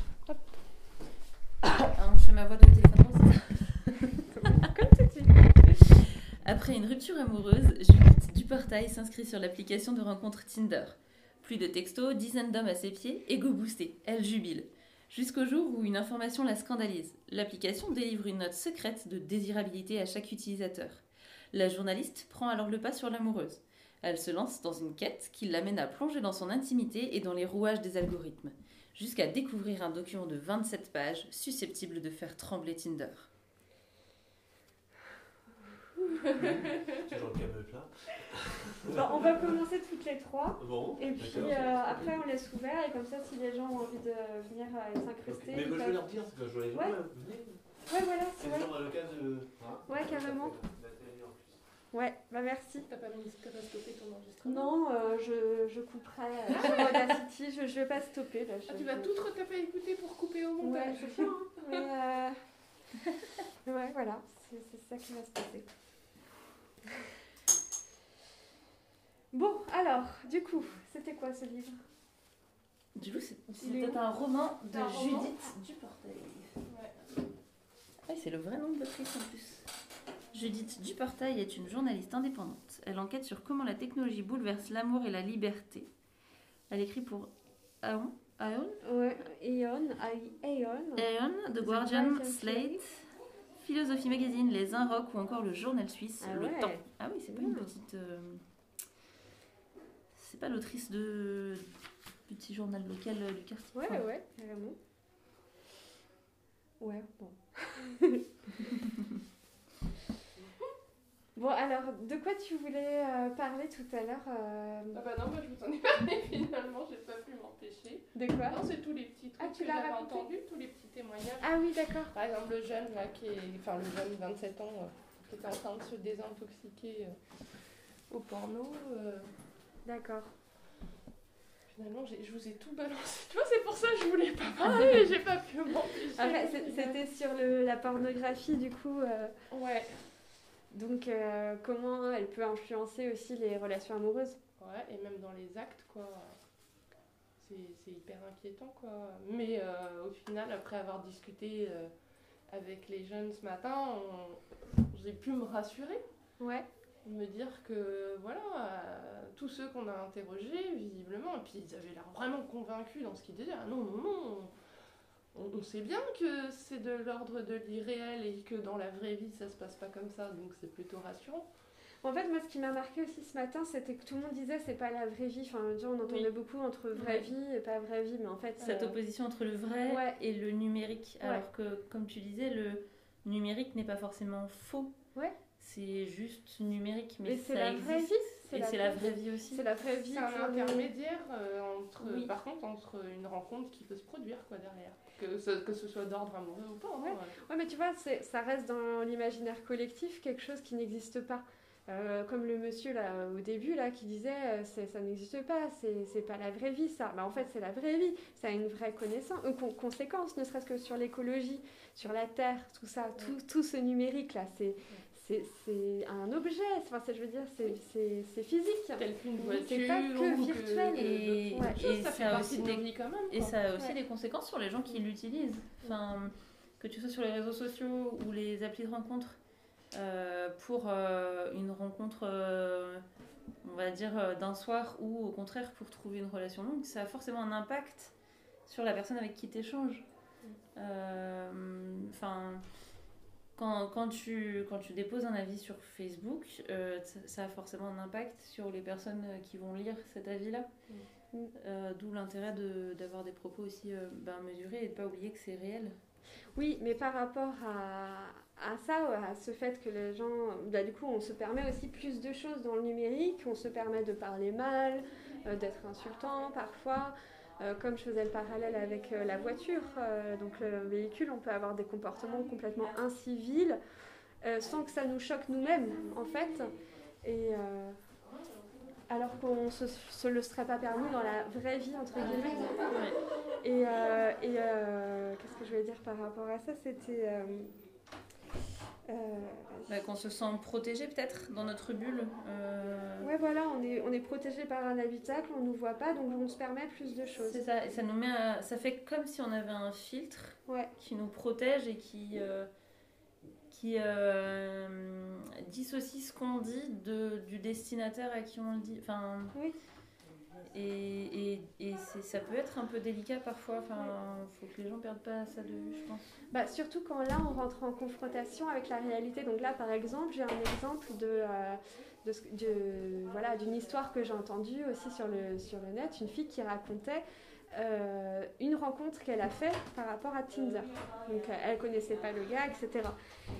Hop. Ah, je fais ma voix de téléphone. Comme tout de suite. Après une rupture amoureuse, Judith Duportail s'inscrit sur l'application de rencontre Tinder. Plus de textos, dizaines d'hommes à ses pieds, ego boosté. Elle jubile. Jusqu'au jour où une information la scandalise. L'application délivre une note secrète de désirabilité à chaque utilisateur. La journaliste prend alors le pas sur l'amoureuse. Elle se lance dans une quête qui l'amène à plonger dans son intimité et dans les rouages des algorithmes, jusqu'à découvrir un document de 27 pages susceptible de faire trembler Tinder. Bon, on va commencer toutes les trois. Bon, Et puis euh, après, on laisse ouvert. Et comme ça, si les gens ont envie de venir euh, s'incruster. Mais ils moi, je vais leur dire, parce que je vais les Ouais. ouais. venez. Ouais, voilà, c'est vrai. genre le cas de. Hein Ouais, carrément. Ouais, bah merci. T'as pas mis t'as pas stoppé ton enregistrement Non, euh, je, je couperai euh, sur Audacity. Je, je vais pas stopper là. Ah, je- tu vas je- tout retaper à écouter pour couper au Ouais, montage. je sais. Mais euh, ouais, voilà, c'est c'est ça qui va se passer. Bon, alors, du coup, c'était quoi ce livre? Du coup, c'était un roman de un roman Judith Duportail. Ouais. Ah, c'est le vrai nom de l'autrice en plus. Judith Duportail est une journaliste indépendante. Elle enquête sur comment la technologie bouleverse l'amour et la liberté. Elle écrit pour Aon, Aon, Ouais, Aeon, I- Aeon. Aeon, The Guardian, Slate, Philosophie Magazine, Les Inrocks ou encore le journal suisse Ah Le ouais. Temps. Ah oui, c'est pas une Mm. petite. euh, C'est pas l'autrice de petit journal local euh, du quartier. Ouais, Enfin, ouais, carrément. Ouais, bon. alors, de quoi tu voulais euh, parler tout à l'heure euh, Ah bah non, moi je vous en ai parlé finalement, j'ai pas pu m'empêcher. De quoi? Non, c'est tous les petits trucs Ah, tu que l'as j'avais entendus, tous les petits témoignages. Ah oui, d'accord. Par exemple, le jeune là qui est. Enfin, le jeune 27 ans euh, qui était en train de se désintoxiquer au porno. D'accord. finalement, je vous ai tout balancé. Tu vois, c'est pour ça que je voulais pas parler, mais j'ai pas pu m'empêcher. C'était sur le, la pornographie, du coup. Ouais. Donc, euh, comment elle peut influencer aussi les relations amoureuses? Ouais, et même dans les actes, quoi. C'est hyper inquiétant, quoi. Mais euh, au final, après avoir discuté euh, avec les jeunes ce matin, j'ai pu me rassurer. Ouais. Me dire que, voilà, tous ceux qu'on a interrogés, visiblement, et puis ils avaient l'air vraiment convaincus dans ce qu'ils disaient. Ah non, non, non, on, on sait bien que c'est de l'ordre de l'irréel et que dans la vraie vie, ça se passe pas comme ça, donc c'est plutôt rassurant. En fait, moi, ce qui m'a marqué aussi ce matin, c'était que tout le monde disait c'est pas la vraie vie. Enfin, on entendait Oui. beaucoup entre vraie Ouais. vie et pas vraie vie, mais en fait, Cette euh, opposition entre le vrai Ouais. et le numérique. Ouais. Alors que, comme tu disais, le numérique n'est pas forcément faux. Ouais. C'est juste numérique, mais Mais c'est ça la vraie vie. Et c'est la vraie vie aussi. C'est la vraie vie. C'est un intermédiaire euh, entre, Oui. par contre, entre une rencontre qui peut se produire quoi derrière, que ce, que ce soit d'ordre amoureux ou pas. hein, Ouais. ouais. Ouais, mais tu vois, c'est- ça reste dans l'imaginaire collectif quelque chose qui n'existe pas. Euh, comme le monsieur là au début là qui disait euh, ça n'existe pas, c'est c'est pas la vraie vie ça. Bah, en fait c'est la vraie vie, ça a une vraie connaissance, euh, con- conséquence, ne serait-ce que sur l'écologie, sur la terre, tout ça, tout, tout ce numérique là, c'est c'est- c'est un objet, enfin c'est- je veux dire c'est c'est- c'est physique. Telle qu'une voiture. c'est pas que virtuel. Et, Ouais. Chose, et ça a aussi de des nos vies quand même. Et quoi. ça a aussi Ouais. des conséquences sur les gens qui l'utilisent. Enfin, que tu sois sur les réseaux sociaux ou les applis de rencontre, euh, pour euh, une rencontre, euh, on va dire, euh, d'un soir ou au contraire pour trouver une relation longue, ça a forcément un impact sur la personne avec qui tu échanges. Enfin. Quand, quand, tu, quand tu déposes un avis sur Facebook, euh, ça, a forcément un impact sur les personnes euh, qui vont lire cet avis-là. Euh, D'où l'intérêt de- d'avoir des propos aussi euh, ben, mesurés et de pas oublier que c'est réel. Oui, mais par rapport à, à ça, à ce fait que les gens, bah, du coup, on se permet aussi plus de choses dans le numérique, on se permet de parler mal, d'être insultant parfois. Euh, comme je faisais le parallèle avec euh, la voiture, euh, donc le véhicule, on peut avoir des comportements complètement incivils sans que ça nous choque nous-mêmes, en fait. Et alors qu'on ne se, se le serait pas permis dans la vraie vie, entre guillemets. Et, et, qu'est-ce que je voulais dire par rapport à ça? C'était. Euh, Bah, qu'on se sent protégé peut-être dans notre bulle. euh, Ouais, voilà, on est, on est protégé par un habitacle, on nous voit pas, donc on se permet plus de choses. C'est ça, et ça nous met à- ça fait comme si on avait un filtre Ouais. qui nous protège et qui, euh, qui euh, dissocie ce qu'on dit de, du destinataire à qui on le dit. Enfin, Oui. Et, et, ça peut être un peu délicat parfois. Enfin, faut que les gens perdent pas ça de vue, je pense. Bah, surtout quand là on rentre en confrontation avec la réalité. Donc là par exemple j'ai un exemple de, euh, de, voilà, d'une histoire que j'ai entendue aussi sur le, sur le net, une fille qui racontait euh, une rencontre qu'elle a faite par rapport à Tinder. Donc euh, elle connaissait pas le gars, etc.